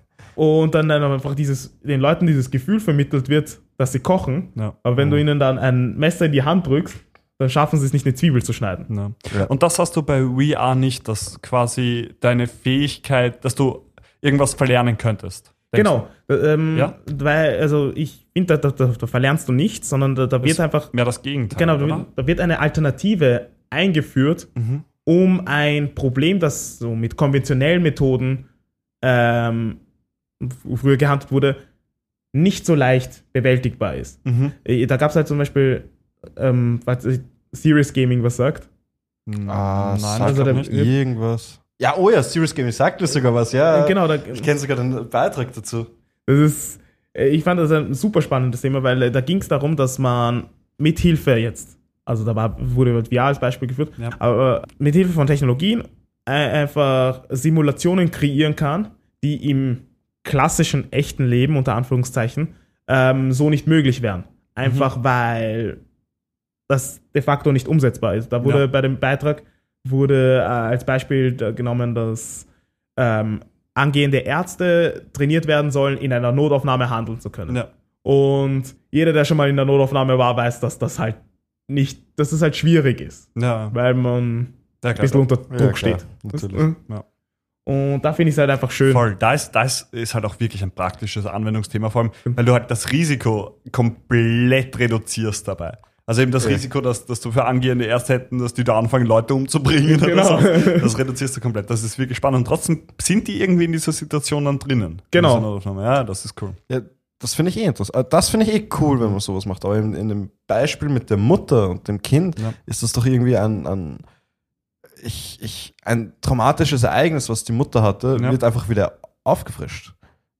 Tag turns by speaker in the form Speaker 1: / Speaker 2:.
Speaker 1: Und dann, dann einfach dieses, den Leuten dieses Gefühl vermittelt wird, dass sie kochen.
Speaker 2: Ja.
Speaker 1: Aber wenn du ihnen dann ein Messer in die Hand drückst, dann schaffen sie es nicht, eine Zwiebel zu schneiden.
Speaker 2: Ja.
Speaker 3: Ja.
Speaker 2: Und das hast du bei VR nicht, dass quasi deine Fähigkeit, dass du irgendwas verlernen könntest.
Speaker 1: Genau. Ähm,
Speaker 2: Ja.
Speaker 1: Weil, also ich finde, da, da, da verlernst du nichts, sondern da, da wird
Speaker 2: Das
Speaker 1: einfach,
Speaker 2: ist Mehr das Gegenteil.
Speaker 1: genau, da
Speaker 2: oder?
Speaker 1: wird, da wird eine Alternative eingeführt,
Speaker 2: Mhm.
Speaker 1: um ein Problem, das so mit konventionellen Methoden ähm, früher gehandelt wurde, nicht so leicht bewältigbar ist.
Speaker 2: Mhm.
Speaker 1: Äh, Da gab es halt zum Beispiel, ähm, was, Serious Gaming was sagt.
Speaker 3: Ah,
Speaker 2: Nein,
Speaker 1: also
Speaker 2: nicht.
Speaker 3: Irgendwas. Ja, oh ja, Serious Gaming sagt mir sogar was, ja.
Speaker 1: Genau, da,
Speaker 3: Ich kenne sogar den Beitrag dazu.
Speaker 1: Das ist, äh, ich fand das ein super spannendes Thema, weil äh, da ging es darum, dass man mit Hilfe jetzt, also da war, wurde VR als Beispiel geführt,
Speaker 2: Ja.
Speaker 1: aber mit Hilfe von Technologien äh, einfach Simulationen kreieren kann, die im klassischen echten Leben unter Anführungszeichen ähm, so nicht möglich wären. Einfach weil das de facto nicht umsetzbar ist. Da wurde
Speaker 2: Ja.
Speaker 1: bei dem Beitrag wurde äh, als Beispiel genommen, dass ähm, angehende Ärzte trainiert werden sollen, in einer Notaufnahme handeln zu können.
Speaker 2: Ja.
Speaker 1: Und jeder, der schon mal in der Notaufnahme war, weiß, dass das halt nicht, dass es halt schwierig ist,
Speaker 2: Ja.
Speaker 1: weil man
Speaker 2: Ja,
Speaker 1: ein bisschen unter Druck steht.
Speaker 3: natürlich.
Speaker 1: Das, äh,
Speaker 2: Ja.
Speaker 1: Und da finde ich es halt einfach schön.
Speaker 2: Voll, das, das ist halt auch wirklich ein praktisches Anwendungsthema, vor allem, weil du halt das Risiko komplett reduzierst dabei. Also eben das
Speaker 3: Ja.
Speaker 2: Risiko, dass, dass du für angehende Ärzte hätten, dass die da anfangen, Leute umzubringen.
Speaker 1: Genau.
Speaker 2: Oder so. Das reduzierst du komplett. Das ist wirklich spannend. Und trotzdem sind die irgendwie in dieser Situation dann drinnen.
Speaker 1: Genau.
Speaker 2: Ja, das ist cool.
Speaker 3: Ja, das finde ich eh interessant. Das finde ich eh cool, wenn man sowas macht. Aber in, in dem Beispiel mit der Mutter und dem Kind
Speaker 2: Ja.
Speaker 3: ist das doch irgendwie ein, ein, ich, ich, ein traumatisches Ereignis, was die Mutter hatte,
Speaker 2: Ja.
Speaker 3: wird einfach wieder aufgefrischt.